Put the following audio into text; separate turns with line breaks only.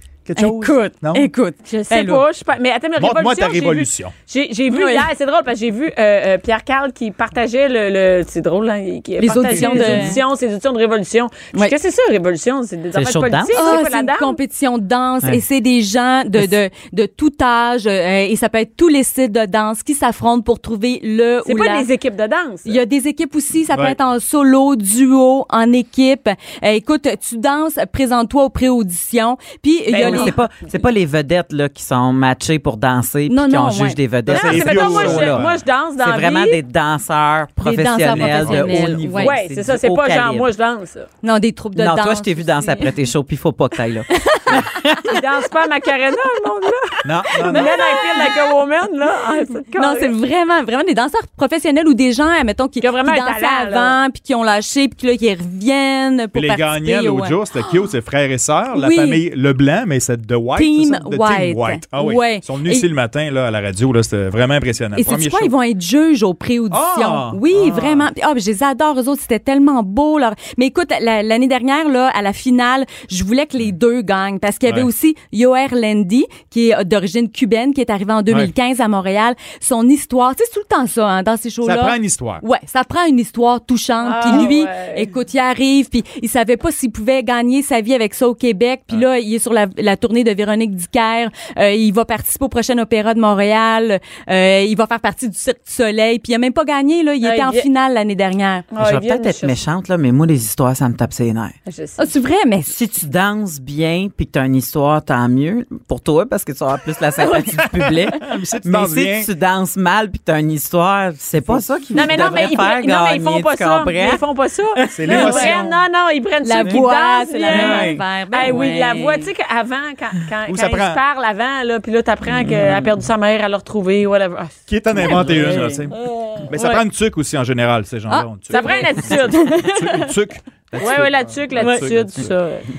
Quelque chose.
Écoute,
non?
écoute.
Je sais
Ben là.
pas, je sais pas. Mais attends, mais
Montre-moi ta
révolution.
révolution.
j'ai vu- J'ai j'ai vu
Oui.
hier, c'est drôle parce que j'ai vu euh, euh, Pierre Carl qui partageait le, le- c'est drôle hein, qui
Les
partageait
auditions
les
de-
auditions, ces auditions de révolution. Je
Oui.
dis, Qu'est-ce que c'est ça révolution, c'est des
C'est le
affaires
show de
politiques,
danse?
c'est
Ah,
quoi
c'est
la
une
danse
compétition de danse
Ouais.
et c'est des gens de, de, de tout âge euh, et ça peut être tous les styles de danse qui s'affrontent pour trouver le
C'est
ou
pas
la...
des équipes de danse.
Il y a des équipes aussi, ça peut
Ouais.
être en solo, duo, en équipe. Euh, écoute, tu danses, présente-toi aux pré-auditions. Puis il y a
Ben oui,
les-
C'est pas, c'est pas les vedettes là, qui sont matchées pour danser puis
Non,
qu'on
non,
juge
ouais.
des vedettes.
Non,
C'est
c'est
c'est
plus
mettons,
au
moi,
haut,
show,
je,
là.
moi je danse dans
C'est
la
vraiment
vie.
des danseurs professionnels de haut
professionnels,
niveau.
ouais.
Ouais, c'est ça,
du
c'est
haut
pas genre
calibre.
moi je danse.
non, des troupes de
non,
danse.
toi, je t'ai vu danser après tes shows, puis faut pas que t'ailles là.
Ils dansent pas à Macarena, le monde là.
Non, non, non.
Mélanie Highfield, like a woman là. Ah, c'est
Non, c'est vraiment, vraiment des danseurs professionnels ou des gens, euh, mettons, qui,
Qui ont vraiment
qui
un
dansaient
talent, là.
avant, puis qui ont lâché, puis là, qui reviennent pour
Puis les
participer
gagnants l'autre
au-
jour, c'était cute, c'est frères et sœurs, la
Oui.
famille Leblanc, mais c'est The White.
Team
c'est ça? The
White.
Team White. Ah oui.
Ouais.
Ils sont venus
Et-
ici le matin là, à la radio, là, c'était vraiment impressionnant.
Et
Premier
c'est quoi,
show.
ils vont être juges aux pré-auditions.
Ah!
oui,
Ah!
vraiment. Puis, Ah, puis je les adore, eux autres, c'était tellement beau. Leur... Mais écoute, la- l'année dernière, là, à la finale, je voulais que les deux gagnent parce qu'il y avait
Ouais.
aussi Yoer Lendi, qui est euh, d'origine cubaine, qui est arrivé en 2015 à Montréal. Son histoire, tu sais, c'est tout le temps ça, hein, dans ces
Ça
shows-là.
prend une histoire.
Ouais, ça prend une histoire touchante.
Ah,
puis lui,
ouais.
écoute, il arrive, puis il savait pas s'il pouvait gagner sa vie avec ça au Québec. Puis là, il est sur la, la tournée de Véronique Dicker. Euh, il va participer au prochain Opéra de Montréal. Euh, il va faire partie du Cirque du Soleil. Puis il a même pas gagné, là. Il
Ah,
était
il
en
vient-
finale l'année dernière.
je vais
Oh,
peut-être être méchante, là, mais moi, les histoires, ça me tape ses nerfs.
Je Ah, sais.
Ah, c'est vrai, mais c'est-
Si tu danses bien puis que tu as une histoire, tant mieux pour toi parce que tu auras plus la sympathie du public.
Mais si tu
mais
danses
si
bien-
tu danses mal puis que tu as une histoire, c'est pas ça qui
Non, mais non, mais ils,
faire
prennent- non, mais ils font
gagner,
pas
tu
ça.
comprends?
Ils font pas ça.
C'est
Ils
l'émotion.
prennent- Non, non, ils prennent
la
ceux qui
voix,
dansent
c'est la
bien.
même affaire. Ben
Eh oui,
ouais.
la voix, tu sais qu'avant, quand, quand,
Ou
quand
ça
ils
prend-
se parlent avant, là, puis là, t'apprends qu'elle a perdu sa mère, à l'a retrouvée, whatever. Ah, c'est-
Qui t'en a inventé une, là, tu sais. Mais ça
Ouais.
Ah,
prend une tuque aussi en général, ces gens-là. ont une tuque.
Ça prend une attitude.
Une tuque, une tuque,
Oui, oui, la tuque, la
Ouais.
tuque, tout ça.